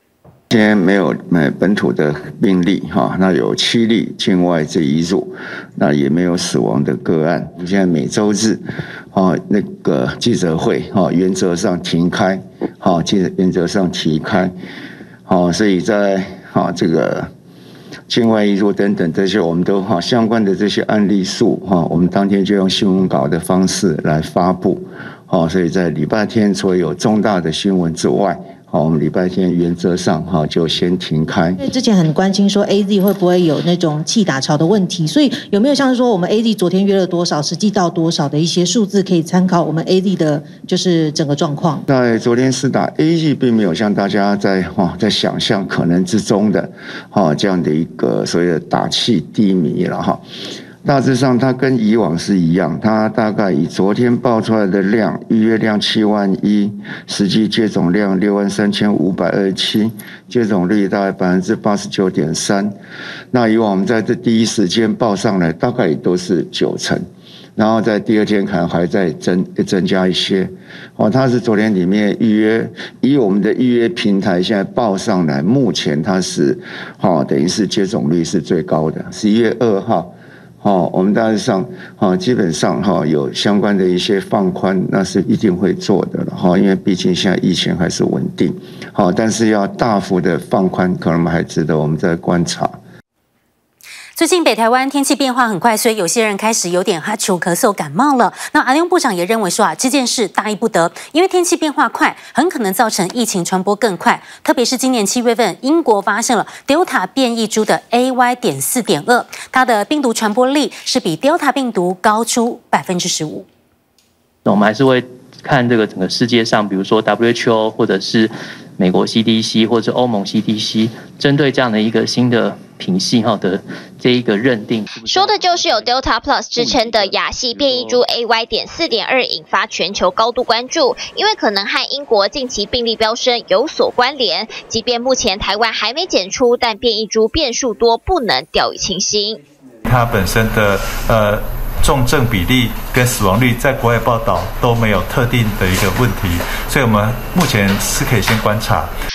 今天没有买本土的病例哈，那有七例境外这一入，那也没有死亡的个案。现在每周日，啊，那个记者会哈，原则上停开，哈，记者原则上停开，好，所以在哈这个境外一入等等这些，我们都哈相关的这些案例数哈，我们当天就用新闻稿的方式来发布，好，所以在礼拜天除了有重大的新闻之外。好，我们礼拜天原则上哈就先停开。因为之前很关心说 A Z 会不会有那种气打潮的问题，所以有没有像是说我们 A Z 昨天约了多少，实际到多少的一些数字可以参考我们 A Z 的，就是整个状况。在昨天是打 A Z，并没有像大家在哈在想象可能之中的哈这样的一个所谓的打气低迷了哈。大致上，它跟以往是一样，它大概以昨天报出来的量，预约量七万一，实际接种量六万三千五百二十七，接种率大概百分之八十九点三。那以往我们在这第一时间报上来，大概也都是九成，然后在第二天可能还在增增加一些。哦，它是昨天里面预约，以我们的预约平台现在报上来，目前它是，哦，等于是接种率是最高的，十一月二号。哦，我们大致上，哈，基本上哈有相关的一些放宽，那是一定会做的了哈，因为毕竟现在疫情还是稳定，好，但是要大幅的放宽，可能还值得我们再观察。最近北台湾天气变化很快，所以有些人开始有点哈球、咳嗽、感冒了。那阿用部长也认为说啊，这件事大意不得，因为天气变化快，很可能造成疫情传播更快。特别是今年七月份，英国发现了 Delta 变异株的 AY 点四点二，它的病毒传播力是比 Delta 病毒高出百分之十五。我们还是会看这个整个世界上，比如说 WHO 或者是美国 CDC 或者欧盟 CDC，针对这样的一个新的。品系号的这一个认定，说的就是有 Delta Plus 之称的亚系变异株 AY 点四点二引发全球高度关注，因为可能和英国近期病例飙升有所关联。即便目前台湾还没检出，但变异株变数多，不能掉以轻心。它本身的呃重症比例跟死亡率，在国外报道都没有特定的一个问题，所以我们目前是可以先观察。